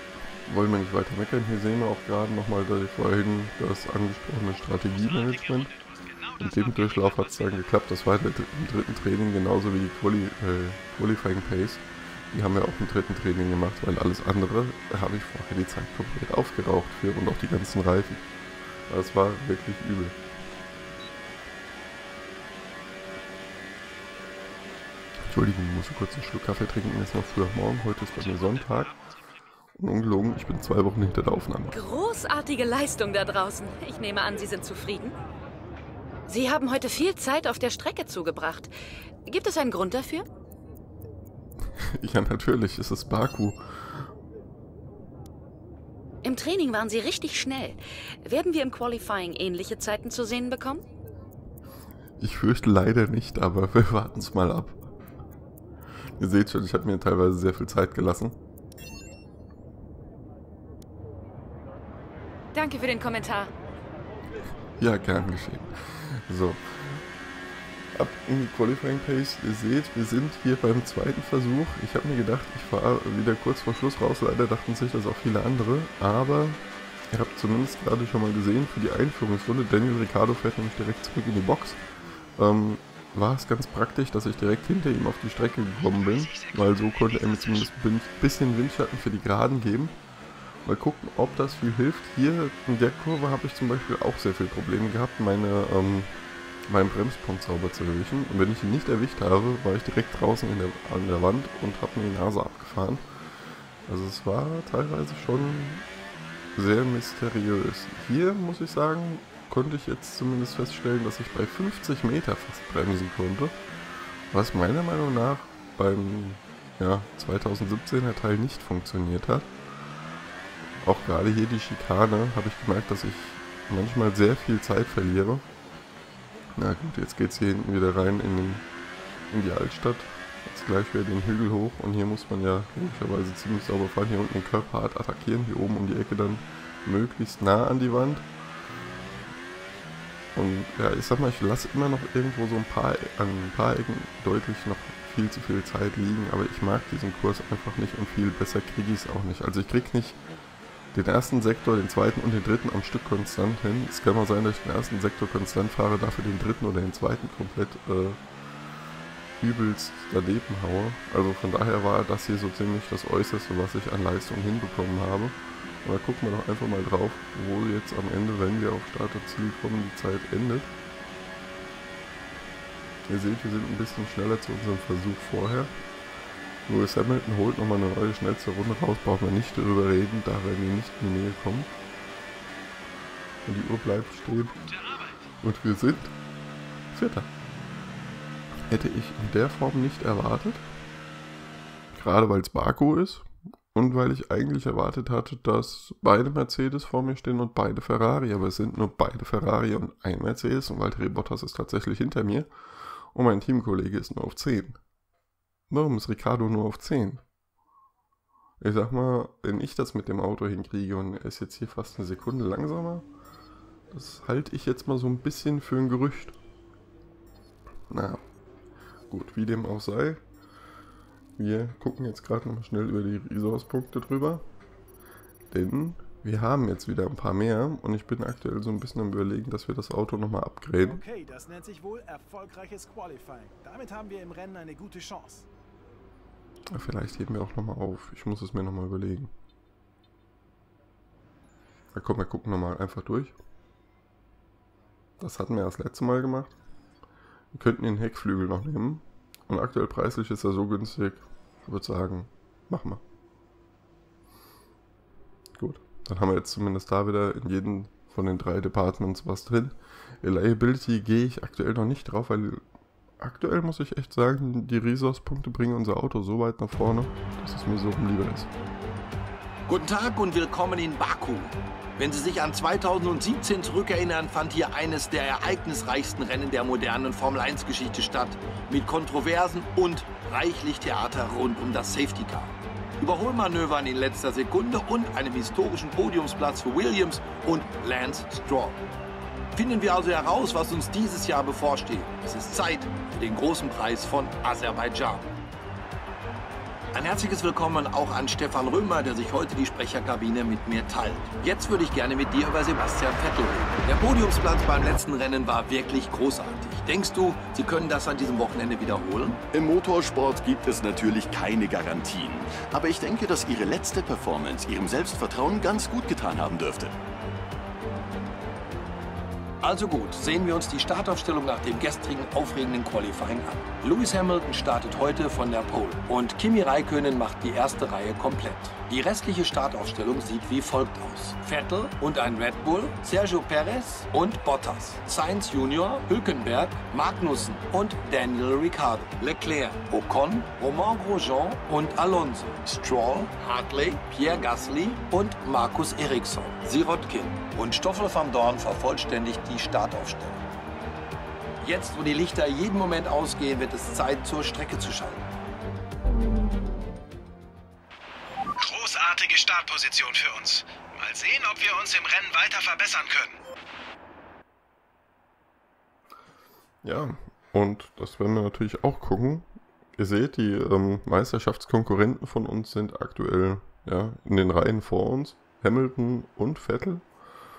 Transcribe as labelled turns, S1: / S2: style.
S1: Wollen wir nicht weiter meckern. Hier sehen wir auch gerade nochmal vorhin das angesprochene Strategiemanagement. In dem Durchlauf hat es dann geklappt. Das war im dritten Training genauso wie die Quali äh, Qualifying Pace. Die haben wir auch im dritten Training gemacht, weil alles andere habe ich vorher die Zeit komplett aufgeraucht für und auch die ganzen Reifen. Das war wirklich übel. Entschuldigung, ich muss kurz einen Schluck Kaffee trinken. Es ist noch früh am Morgen. Heute ist bei mir Sonntag. Und ungelogen, ich bin zwei Wochen hinter der Aufnahme.
S2: Großartige Leistung da draußen. Ich nehme an, Sie sind zufrieden. Sie haben heute viel Zeit auf der Strecke zugebracht. Gibt es einen Grund dafür?
S1: ja, natürlich. Es ist Baku.
S2: Im Training waren Sie richtig schnell. Werden wir im Qualifying ähnliche Zeiten zu sehen bekommen?
S1: Ich fürchte leider nicht, aber wir warten es mal ab. Ihr seht schon, ich habe mir teilweise sehr viel Zeit gelassen.
S2: Danke für den Kommentar.
S1: Ja, gern geschehen. So, ab in die Qualifying Pace. Ihr seht, wir sind hier beim zweiten Versuch. Ich habe mir gedacht, ich fahre wieder kurz vor Schluss raus. Leider dachten sich das auch viele andere. Aber ihr habt zumindest gerade schon mal gesehen, für die Einführungsrunde, Daniel Ricciardo fährt nämlich direkt zurück in die Box. Ähm, war es ganz praktisch, dass ich direkt hinter ihm auf die Strecke gekommen bin, weil so konnte er mir zumindest ein bisschen Windschatten für die Geraden geben. Mal gucken, ob das viel hilft. Hier in der Kurve habe ich zum Beispiel auch sehr viel Probleme gehabt. Meine ähm, meinen Bremspunkt sauber zu erwischen. Und wenn ich ihn nicht erwischt habe, war ich direkt draußen der, an der Wand und habe mir die Nase abgefahren. Also es war teilweise schon sehr mysteriös. Hier muss ich sagen, konnte ich jetzt zumindest feststellen, dass ich bei 50 Meter fast bremsen konnte. Was meiner Meinung nach beim ja, 2017er Teil nicht funktioniert hat. Auch gerade hier die Schikane habe ich gemerkt, dass ich manchmal sehr viel Zeit verliere. Na gut, jetzt geht es hier hinten wieder rein in, den, in die Altstadt. Jetzt gleich wieder den Hügel hoch und hier muss man ja logischerweise ziemlich sauber fahren. Hier unten den Körper hart attackieren, hier oben um die Ecke dann möglichst nah an die Wand. Und ja, ich sag mal, ich lasse immer noch irgendwo so ein paar, an ein paar Ecken deutlich noch viel zu viel Zeit liegen, aber ich mag diesen Kurs einfach nicht und viel besser kriege ich es auch nicht. Also ich krieg nicht den ersten Sektor, den zweiten und den dritten am Stück konstant hin. Es kann mal sein, dass ich den ersten Sektor konstant fahre, dafür den dritten oder den zweiten komplett äh, übelst daneben haue. Also von daher war das hier so ziemlich das Äußerste, was ich an Leistung hinbekommen habe. Und da gucken wir doch einfach mal drauf, wo jetzt am Ende, wenn wir auf Start und Ziel kommen, die Zeit endet. Ihr seht, wir sind ein bisschen schneller zu unserem Versuch vorher. Lewis Hamilton holt nochmal eine neue schnellste Runde raus, brauchen wir nicht darüber reden, da werden wir nicht in die Nähe kommen. Und die Uhr bleibt stehen. Und wir sind Vierter hätte ich in der Form nicht erwartet. Gerade weil es Baku ist und weil ich eigentlich erwartet hatte, dass beide Mercedes vor mir stehen und beide Ferrari, aber es sind nur beide Ferrari und ein Mercedes und Valtteri Bottas ist tatsächlich hinter mir und mein Teamkollege ist nur auf 10. Warum ist Ricardo nur auf 10? Ich sag mal, wenn ich das mit dem Auto hinkriege und er ist jetzt hier fast eine Sekunde langsamer, das halte ich jetzt mal so ein bisschen für ein Gerücht. Na, Gut, wie dem auch sei. Wir gucken jetzt gerade noch schnell über die Resource-Punkte drüber. Denn wir haben jetzt wieder ein paar mehr und ich bin aktuell so ein bisschen am überlegen, dass wir das Auto nochmal upgraden.
S3: Okay, das nennt sich wohl erfolgreiches Qualifying. Damit haben wir im Rennen eine gute Chance.
S1: Vielleicht heben wir auch nochmal auf. Ich muss es mir nochmal überlegen. Na komm, wir gucken nochmal einfach durch. Das hatten wir das letzte Mal gemacht. Wir könnten den Heckflügel noch nehmen. Und aktuell preislich ist er so günstig. Ich würde sagen, machen wir. Gut, dann haben wir jetzt zumindest da wieder in jedem von den drei Departments was drin. Reliability gehe ich aktuell noch nicht drauf, weil aktuell muss ich echt sagen, die Resource-Punkte bringen unser Auto so weit nach vorne, dass es mir so lieber ist.
S4: Guten Tag und willkommen in Baku. Wenn Sie sich an 2017 zurückerinnern, fand hier eines der ereignisreichsten Rennen der modernen Formel-1-Geschichte statt, mit Kontroversen und reichlich Theater rund um das Safety Car. Überholmanövern in letzter Sekunde und einem historischen Podiumsplatz für Williams und Lance Stroll. Finden wir also heraus, was uns dieses Jahr bevorsteht. Es ist Zeit für den großen Preis von Aserbaidschan. Ein herzliches Willkommen auch an Stefan Römer, der sich heute die Sprecherkabine mit mir teilt. Jetzt würde ich gerne mit dir über Sebastian Vettel reden. Der Podiumsplatz beim letzten Rennen war wirklich großartig. Denkst du, Sie können das an diesem Wochenende wiederholen?
S5: Im Motorsport gibt es natürlich keine Garantien. Aber ich denke, dass Ihre letzte Performance Ihrem Selbstvertrauen ganz gut getan haben dürfte.
S4: Also gut, sehen wir uns die Startaufstellung nach dem gestrigen aufregenden Qualifying an. Lewis Hamilton startet heute von der Pole und Kimi Räikkönen macht die erste Reihe komplett. Die restliche Startaufstellung sieht wie folgt aus. Vettel und ein Red Bull, Sergio Perez und Bottas, Sainz Junior, Hülkenberg, Magnussen und Daniel Ricciardo, Leclerc, Ocon, Romain Grosjean und Alonso, Stroll, Hartley, Pierre Gasly und Markus Ericsson, Sirotkin und Stoffel van Dorn vervollständigt die Startaufstellung. Jetzt, wo die Lichter jeden Moment ausgehen, wird es Zeit, zur Strecke zu schalten.
S6: Großartige Startposition für uns. Mal sehen, ob wir uns im Rennen weiter verbessern können.
S1: Ja, und das werden wir natürlich auch gucken. Ihr seht, die ähm, Meisterschaftskonkurrenten von uns sind aktuell ja, in den Reihen vor uns. Hamilton und Vettel.